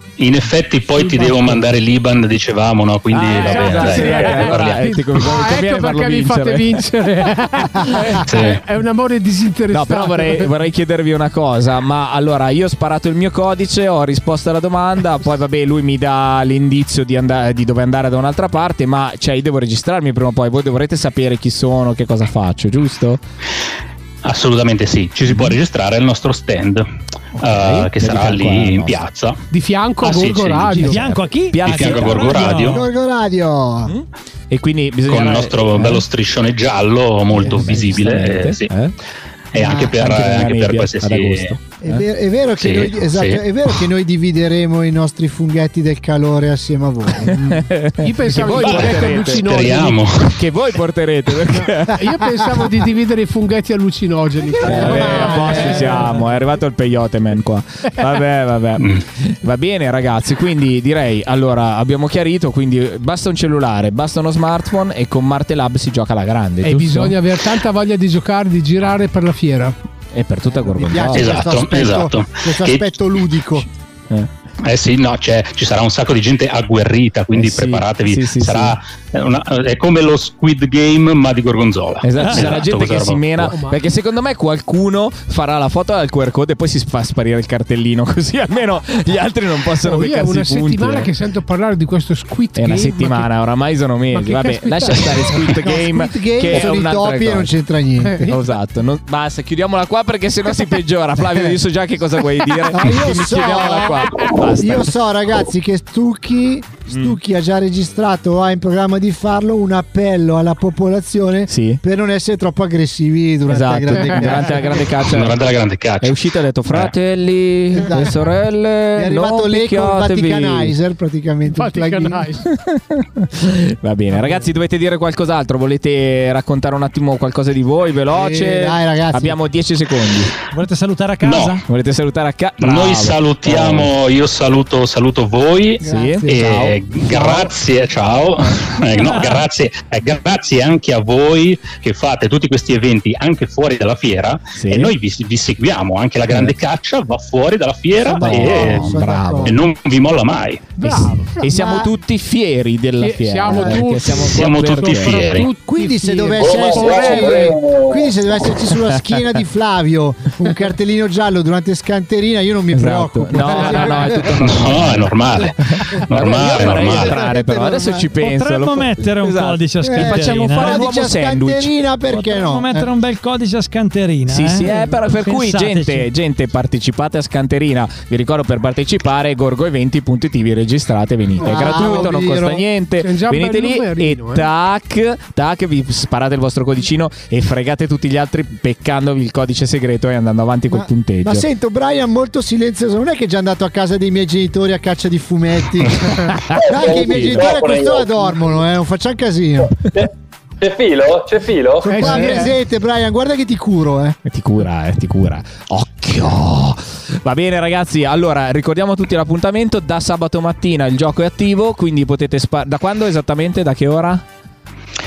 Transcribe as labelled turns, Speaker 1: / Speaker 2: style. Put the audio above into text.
Speaker 1: In effetti poi ti devo mandare l'Iban, dicevamo, no? Quindi
Speaker 2: Ah,
Speaker 1: va bene,
Speaker 2: esatto,
Speaker 1: dai,
Speaker 2: sì,
Speaker 1: dai,
Speaker 2: eh,
Speaker 1: ne parliamo.
Speaker 3: eh, ti com-
Speaker 2: Ah,
Speaker 3: conviene
Speaker 2: ecco
Speaker 3: farlo
Speaker 2: perché mi fate vincere.
Speaker 3: Sì.
Speaker 2: È un amore
Speaker 3: No,
Speaker 2: disinteressato.
Speaker 3: però vorrei, vorrei chiedervi una cosa, ma allora io ho sparato il mio codice, ho risposto alla domanda, poi vabbè lui mi dà l'indizio di, andare, di dove andare da un'altra parte, ma cioè io devo registrarmi prima o poi, voi dovrete sapere chi sono, che cosa faccio, giusto?
Speaker 1: Assolutamente sì, ci si può
Speaker 3: Mm-hmm.
Speaker 1: registrare al nostro stand eh, che sarà
Speaker 2: fianco
Speaker 1: lì
Speaker 2: al
Speaker 1: in
Speaker 2: nostro.
Speaker 1: piazza.
Speaker 2: Di fianco a
Speaker 1: Ah, sì,
Speaker 2: Gorgo
Speaker 1: sì,
Speaker 2: Radio.
Speaker 1: di fianco a chi? Di Piazza fianco a Gorgo Radio.
Speaker 4: Gorgo Radio.
Speaker 3: E quindi
Speaker 1: con il
Speaker 3: bisogna Eh?
Speaker 1: nostro bello striscione giallo molto visibile. eh, sì. E anche per,
Speaker 3: Esatto, anche nella
Speaker 1: anche per
Speaker 3: nebbia,
Speaker 1: qualsiasi...
Speaker 3: ad agosto.
Speaker 4: È, ver- è vero che
Speaker 1: Sì,
Speaker 4: noi, esatto,
Speaker 1: sì.
Speaker 4: è vero che noi divideremo i nostri funghetti del calore assieme a voi. Mm.
Speaker 2: Io pensavo
Speaker 3: voi
Speaker 2: di dividere
Speaker 3: porterete.
Speaker 2: allucinogeni.
Speaker 3: che voi porterete perché...
Speaker 2: Io pensavo di dividere i funghetti allucinogeni.
Speaker 3: Eh,
Speaker 2: Eh,
Speaker 3: Vabbè, a posto siamo, è arrivato il peyote man qua. Vabbè, vabbè.
Speaker 1: Mm.
Speaker 3: Va bene ragazzi, quindi direi, allora abbiamo chiarito, quindi basta un cellulare, basta uno smartphone e con Marte Lab si gioca alla grande.
Speaker 2: E
Speaker 3: giusto?
Speaker 2: eh, bisogna avere tanta voglia di giocare, di girare per la fiera.
Speaker 3: E per tutta
Speaker 4: Mi
Speaker 3: Gorgonzola.
Speaker 4: piace questo aspetto, questo
Speaker 1: Esatto, Che-
Speaker 4: aspetto ludico.
Speaker 1: Eh sì, no, c'è- ci sarà un sacco di gente agguerrita,
Speaker 3: Eh
Speaker 1: quindi preparatevi. sarà eh, una- è come lo Squid Game, ma di Gorgonzola.
Speaker 3: Esatto, ci sarà gente
Speaker 1: questa
Speaker 3: che si
Speaker 1: roba.
Speaker 3: mena
Speaker 2: Oh,
Speaker 3: perché secondo me qualcuno farà la foto al QR code e poi si fa sparire il cartellino così almeno gli altri non possono
Speaker 2: Oh, io è
Speaker 3: beccarsi
Speaker 2: una
Speaker 3: i punti. eh.
Speaker 2: settimana che sento parlare di questo Squid
Speaker 3: È
Speaker 2: Game.
Speaker 3: una
Speaker 2: ma
Speaker 3: settimana, oramai sono
Speaker 2: ma
Speaker 3: mesi.
Speaker 2: che
Speaker 3: Vabbè,
Speaker 2: caspita-
Speaker 3: lascia stare Squid
Speaker 2: No,
Speaker 3: Game.
Speaker 2: Squid Game
Speaker 3: che
Speaker 2: sono
Speaker 3: è
Speaker 2: i
Speaker 3: un'altra
Speaker 2: topi e
Speaker 3: cosa.
Speaker 2: non c'entra niente.
Speaker 3: Eh, Esatto, non- basta, chiudiamola qua perché sennò si peggiora. Flavio, io so già che cosa vuoi dire.
Speaker 4: No, Ah, io
Speaker 3: quindi
Speaker 4: so-
Speaker 3: chiudiamola qua. Basta. Mm.
Speaker 4: Io so, ragazzi, che Stucchi, Stucchi ha già registrato o ha in programma di farlo un appello alla popolazione per non essere troppo aggressivi durante
Speaker 3: Esatto,
Speaker 4: la grande
Speaker 3: durante la grande caccia.
Speaker 1: Ah, Durante la grande caccia.
Speaker 3: Cioè, È uscito e ha detto fratelli e sorelle,
Speaker 4: È arrivato
Speaker 3: Eh, non
Speaker 4: lei con
Speaker 3: picchiatevi."
Speaker 4: Vaticanizer praticamente. il plugin.
Speaker 3: Va bene, ragazzi, dovete dire qualcos'altro? Volete raccontare un attimo qualcosa di voi, veloce?
Speaker 1: Eh, dai, ragazzi.
Speaker 3: Abbiamo 10 secondi.
Speaker 5: Volete salutare a
Speaker 1: casa?
Speaker 3: No. Volete salutare a casa?
Speaker 1: Noi salutiamo, io saluto, saluto voi
Speaker 3: Sì.
Speaker 1: e grazie, ciao, Eh, no, grazie, eh, grazie anche a voi che fate tutti questi eventi anche fuori dalla fiera e noi vi, vi seguiamo, anche la
Speaker 3: Eh.
Speaker 1: grande caccia va fuori dalla fiera
Speaker 3: Sono
Speaker 1: e,
Speaker 3: d'accordo, sono d'accordo.
Speaker 1: Eh, e non vi molla mai.
Speaker 3: E siamo tutti fieri della
Speaker 1: Sì,
Speaker 3: fiera. eh,
Speaker 1: siamo
Speaker 3: perché
Speaker 1: tutti-
Speaker 3: qua
Speaker 1: siamo
Speaker 3: per-
Speaker 1: tutti fieri.
Speaker 3: Tutti
Speaker 4: Quindi se,
Speaker 3: fieri.
Speaker 4: dovesse
Speaker 3: Oh,
Speaker 4: esserci,
Speaker 3: sorelle.
Speaker 4: quindi se dovesse esserci sulla schiena di Flavio un cartellino giallo durante scanterina, io non mi preoccupo.
Speaker 3: Esatto.
Speaker 4: Eh,
Speaker 3: No, no, no, è tutto
Speaker 1: No, è normale. Normale,
Speaker 3: Io vorrei
Speaker 1: normale.
Speaker 3: entrare, però adesso ci penso.
Speaker 5: Potremmo
Speaker 3: lo fa-
Speaker 5: mettere un codice a
Speaker 3: Gli
Speaker 5: scanterina.
Speaker 3: Facciamo fare
Speaker 5: eh?
Speaker 3: un uomo sandwich.
Speaker 5: Potremmo
Speaker 4: Eh.
Speaker 5: mettere un bel codice a scanterina.
Speaker 3: Sì,
Speaker 5: eh?
Speaker 3: sì, eh, però per cui
Speaker 5: Pensateci.
Speaker 3: gente, gente partecipate a Scanterina. Vi ricordo per partecipare gorgoeventi.it vi registrate, venite. È
Speaker 2: Bravo,
Speaker 3: gratuito, non
Speaker 2: Viro.
Speaker 3: costa niente.
Speaker 2: C'è già un
Speaker 3: Venite
Speaker 2: bel
Speaker 3: lì e
Speaker 2: numerino, eh.
Speaker 3: tac, tac, vi sparate il vostro codicino e fregate tutti gli altri peccandovi il codice segreto e andando avanti col punteggio.
Speaker 4: Ma sento Brian molto silenzioso, non è che è già andato a casa dei miei genitori a caccia di fumetti. Dai che i miei genitori a quest'ora dormono, eh, non facciamo casino.
Speaker 6: C'è filo? C'è filo?
Speaker 4: Sono qua presente Brian, guarda che ti curo, eh.
Speaker 3: Ti cura, eh, ti cura. Occhio! Va bene ragazzi, allora ricordiamo tutti l'appuntamento. Da sabato mattina il gioco è attivo, quindi potete... spa- da quando esattamente? Da che ora?